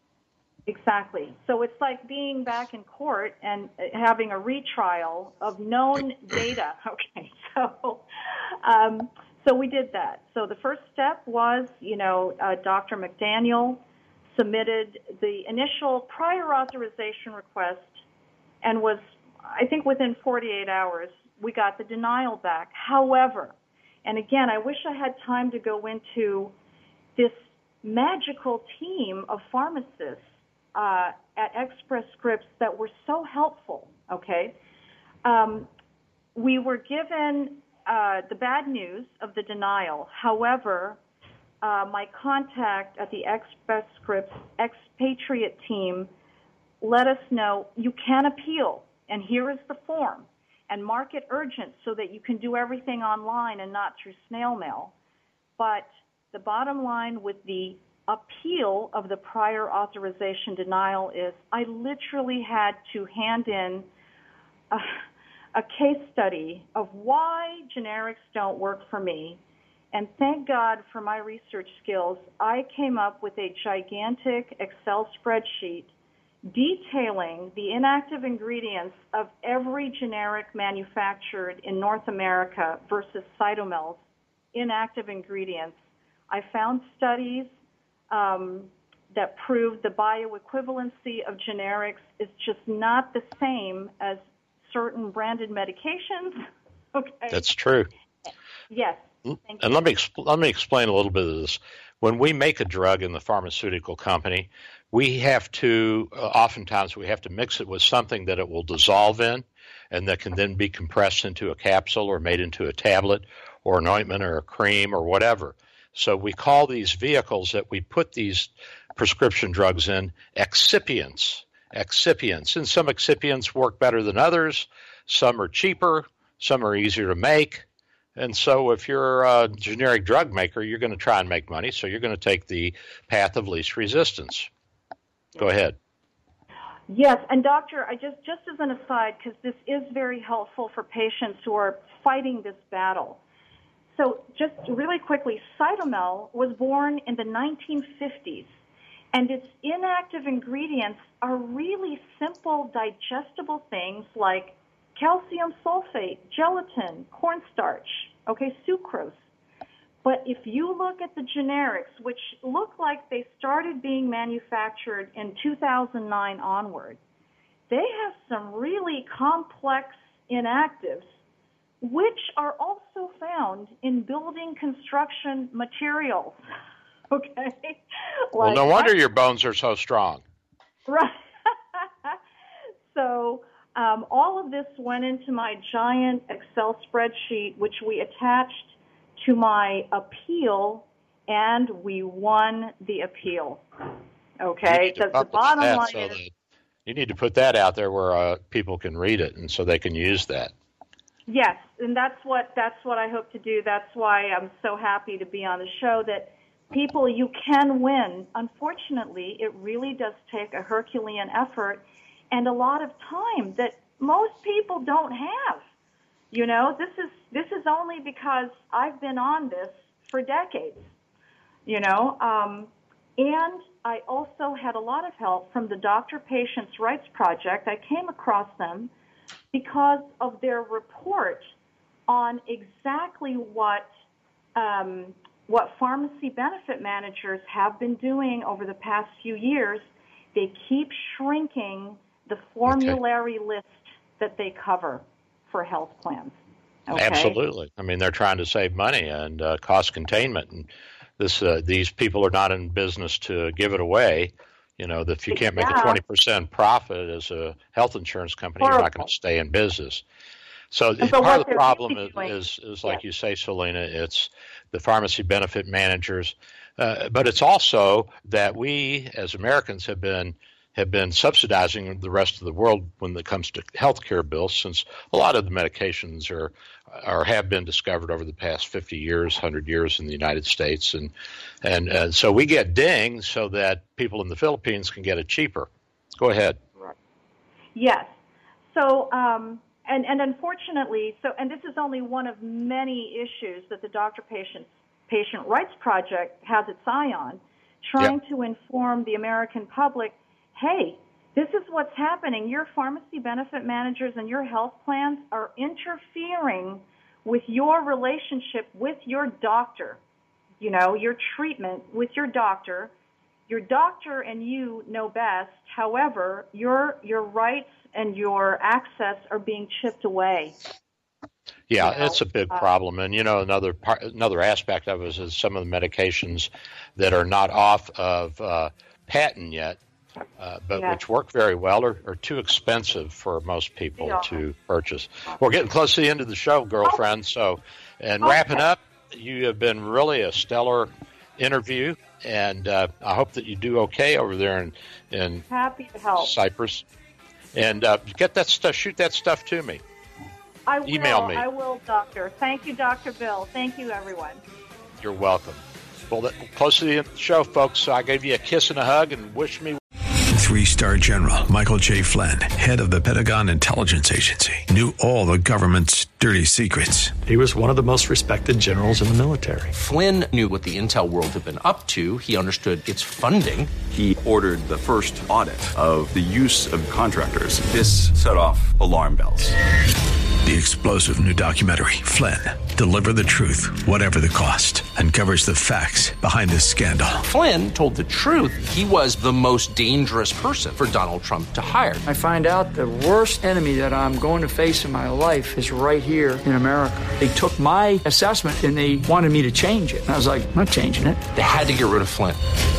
Exactly. So it's like being back in court and having a retrial of known data. Okay. So, um, so we did that. So the first step was, you know, uh, Dr. McDaniel submitted the initial prior authorization request and was, I think within 48 hours, we got the denial back. However, and again, I wish I had time to go into this magical team of pharmacists uh, at Express Scripts that were so helpful. Okay, um, we were given uh, the bad news of the denial. However, uh, my contact at the Express Scripts expatriate team let us know you can appeal, and here is the form, and mark it urgent so that you can do everything online and not through snail mail. But the bottom line with the appeal of the prior authorization denial is I literally had to hand in a, a case study of why generics don't work for me. And thank God for my research skills, I came up with a gigantic Excel spreadsheet detailing the inactive ingredients of every generic manufactured in North America versus Cytomel's inactive ingredients. I found studies um, that proved the bioequivalency of generics is just not the same as certain branded medications. Okay. That's true. Yes. Thank And let me expl- let me explain a little bit of this. When we make a drug in the pharmaceutical company, we have to uh, oftentimes we have to mix it with something that it will dissolve in, and that can then be compressed into a capsule or made into a tablet or an ointment or a cream or whatever. So we call these vehicles that we put these prescription drugs in excipients. Excipients, and some excipients work better than others. Some are cheaper. Some are easier to make. And so, if you're a generic drug maker, you're going to try and make money. So, you're going to take the path of least resistance. Go ahead. Yes, and doctor, I just just as an aside, because this is very helpful for patients who are fighting this battle. So, just really quickly, Cytomel was born in the 1950s, and its inactive ingredients are really simple, digestible things like calcium sulfate, gelatin, cornstarch, okay, sucrose. But if you look at the generics, which look like they started being manufactured in 2009 onward, they have some really complex inactives, which are also found in building construction materials. Okay? well, no Like- wonder your bones are so strong. Right. so um, all of this went into my giant Excel spreadsheet, which we attached to my appeal, and we won the appeal. Okay, You need to because the bottom that line so is you need to put that out there where uh, people can read it, and so they can use that. Yes, and that's what that's what I hope to do. That's why I'm so happy to be on the show that people you can win. Unfortunately, it really does take a Herculean effort and a lot of time that most people don't have. You know, this is this is only because I've been on this for decades. You know, um, and I also had a lot of help from the Doctor Patients Rights Project. I came across them because of their report on exactly what um, what pharmacy benefit managers have been doing over the past few years. They keep shrinking the formulary list that they cover for health plans. Okay? Absolutely. I mean, they're trying to save money and uh, cost containment, and this uh, these people are not in business to give it away. You know, if you can't make a twenty percent profit as a health insurance company, you're not going to stay in business. So, so part of the problem is, is, is, like yeah. you say, Selena, it's the pharmacy benefit managers, uh, but it's also that we as Americans have been have been subsidizing the rest of the world when it comes to healthcare bills, since a lot of the medications are or have been discovered over the past 50 years, 100 years in the United States, and and, and so we get dinged so that people in the Philippines can get it cheaper. Go ahead. Right. Yes. So. Um, and, and unfortunately, so and this is only one of many issues that the Doctor Patient Patient Rights Project has its eye on, trying yep. to inform the American public hey, this is what's happening. Your pharmacy benefit managers and your health plans are interfering with your relationship with your doctor, you know, your treatment with your doctor. Your doctor and you know best. However, your your rights and your access are being chipped away. Yeah, you know, it's a big uh, problem, and you know another part, another aspect of it is some of the medications that are not off of uh, patent yet uh, but yeah. which work very well are, are, too expensive for most people yeah. to purchase. We're getting close to the end of the show, girlfriend. So, and okay. wrapping up, you have been really a stellar interview, and uh, I hope that you do okay over there in in Happy to help. Cyprus. And uh, get that stuff, shoot that stuff to me. I will, Email me. I will, Doctor. Thank you, Doctor Bill. Thank you, everyone. You're welcome. Well, that, close to the end of the show, folks. So I gave you a kiss and a hug and wish me Three star general Michael J. Flynn, head of the Pentagon Intelligence Agency, knew all the government's dirty secrets. He was one of the most respected generals in the military. Flynn knew what the intel world had been up to, he understood its funding. He ordered the first audit of the use of contractors. This set off alarm bells. The explosive new documentary, Flynn, Deliver the Truth, Whatever the Cost, uncovers the facts behind this scandal. Flynn told the truth. He was the most dangerous person for Donald Trump to hire. I find out the worst enemy that I'm going to face in my life is right here in America. They took my assessment and they wanted me to change it. And I was like, I'm not changing it. They had to get rid of Flynn